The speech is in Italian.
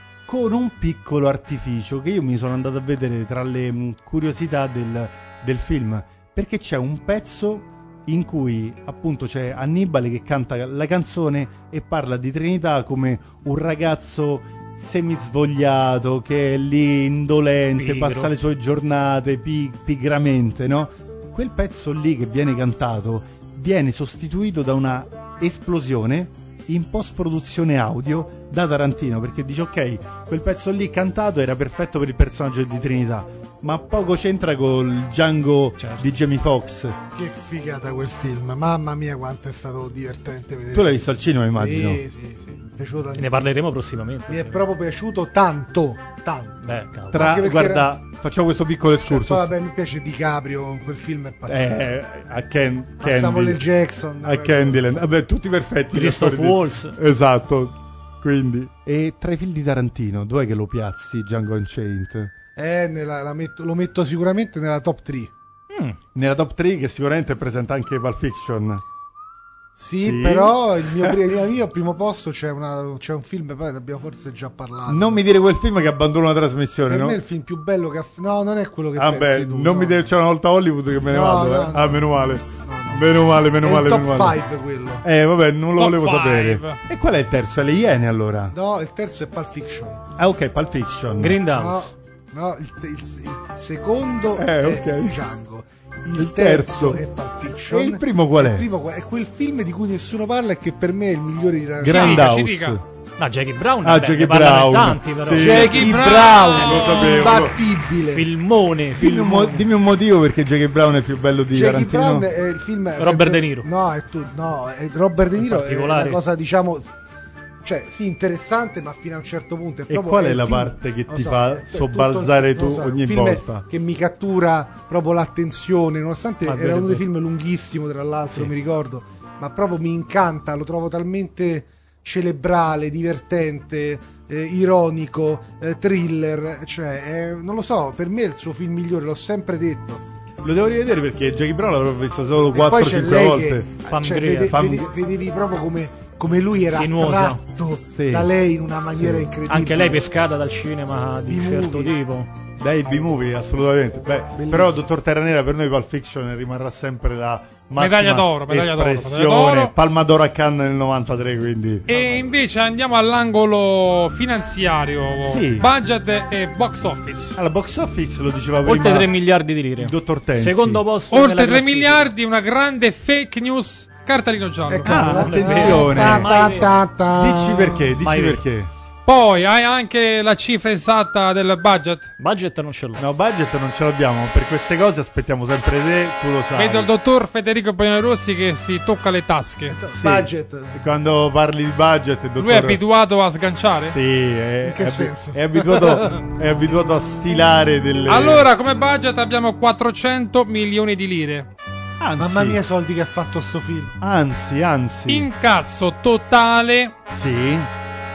con un piccolo artificio che io mi sono andato a vedere tra le mh, curiosità del, del film, perché c'è un pezzo in cui appunto c'è Annibale che canta la canzone e parla di Trinità come un ragazzo semisvogliato che è lì indolente, Pigro. passa le sue giornate pi- pigramente, no? Quel pezzo lì che viene cantato viene sostituito da una esplosione in post-produzione audio da Tarantino perché dice ok, quel pezzo lì cantato era perfetto per il personaggio di Trinità, ma poco c'entra col Django Certo. di Jamie Foxx. Che figata quel film, mamma mia quanto è stato divertente vedere. Tu l'hai visto al cinema, immagino. Sì, sì, sì. Mi è piaciuto Ne parleremo prossimamente. Mi è proprio piaciuto tanto, tanto. Beh, cavolo. Tra, Anche perché guarda, facciamo questo piccolo Cioè, escursus. poi, vabbè, mi piace Di Caprio, quel film è pazzesco. eh, a Ken, A Samuel L. Candy, Jackson. a Candyland. Vabbè, tutti perfetti. gli Christoph attori di- Waltz. Esatto. Quindi. E tra i film di Tarantino, dov'è che lo piazzi Django Unchained? Eh, nella- la metto- lo metto sicuramente nella top 3. Mm. Nella top 3 che sicuramente presenta anche Pulp Fiction. Sì, Sì. però il mio, pri- il mio primo posto c'è, una- c'è un film, poi ne abbiamo forse già parlato. Non mi dire quel film che abbandona la trasmissione, Per no? me il film più bello che ha... f- No, non è quello che Ah pensi beh, tu. non no. mi dire c'è una volta Hollywood che me ne No, vado. no, eh. no. Ah, meno male. No, no. Meno male, meno È male, il meno top male. 5 quello. Eh, vabbè, non lo Top volevo five. sapere. E qual è il terzo? È Le Iene allora? No, il terzo è Pulp Fiction. Ah, ok, Pulp Fiction. No, Grindhouse. no il, te- il- il secondo Ah, Eh, è ok. Django. Il, Il terzo, terzo. è Pulp Fiction. E il primo qual è? Il primo è quel film di cui nessuno parla e che per me è il migliore di Tarantino. Grindhouse. Ci dica, ci dica. No, Jackie Brown. Ah, beh, Jackie ne parlano in Brown. Tanti, però. Sì. Jackie Jackie Brown! Brown, Lo sapevo. imbattibile. Filmone. Dimmi un, mo- filmone. dimmi un motivo perché Jackie Brown è il più bello di Jackie Tarantino. Brown è il film Robert De Niro. No, è tu, no, è Robert De Niro è particolare. una cosa diciamo cioè, sì, interessante, ma fino a un certo punto è E proprio- qual è il la film- parte che non ti so, fa è tutto- sobbalzare non tu so, è un ogni film volta? Che mi cattura proprio l'attenzione, nonostante Ah, era vero, uno dei vero. film lunghissimo, tra l'altro, Sì. mi ricordo, ma proprio mi incanta, lo trovo talmente celebrale, divertente, eh, ironico, eh, thriller, cioè, eh, non lo so, per me è il suo film migliore, l'ho sempre detto. Lo devo rivedere perché Jackie Brown l'avrò visto solo E poi c'è 4-5 lei volte. che- Pam cioè, Grier. vede- Pam- vede- vedevi proprio come, come lui era Sinuosa. attratto Sì. da lei in una maniera Sì. incredibile. Anche lei pescata dal cinema di un I certo movie. tipo. Dai, B-movie, assolutamente. Beh, Bellissimo. però, dottor Terra Nera, per noi Pulp Fiction rimarrà sempre la massima Medaglia d'oro, medaglia d'oro, espressione. medaglia d'oro. Palma d'oro a Cannes nel 93, quindi. E invece andiamo all'angolo finanziario, Sì. budget e box office. Alla box office lo diceva Oltre prima 3 miliardi di lire. il dottor Tenzi. Secondo posto. della Oltre 3 classifica. miliardi, una grande fake news, cartellino giallo. Ecco, Ah, attenzione. Ta, ta, ta, ta. Dici perché, dici Mai detto. perché. Poi hai anche la cifra esatta del budget. Budget non ce l'ho. No, budget non ce l'abbiamo, per queste cose aspettiamo sempre te, tu lo sai. Vedo il dottor Federico Rossi che si tocca le tasche. Sì. Budget. Quando parli di budget, il dottor... Lui è abituato a sganciare? Sì, è, In che è- senso? è abituato, è abituato a stilare delle... Allora, come budget abbiamo 400 milioni di lire. anzi, Mamma mia, i soldi che ha fatto sto film. Anzi, anzi... Incasso totale Sì,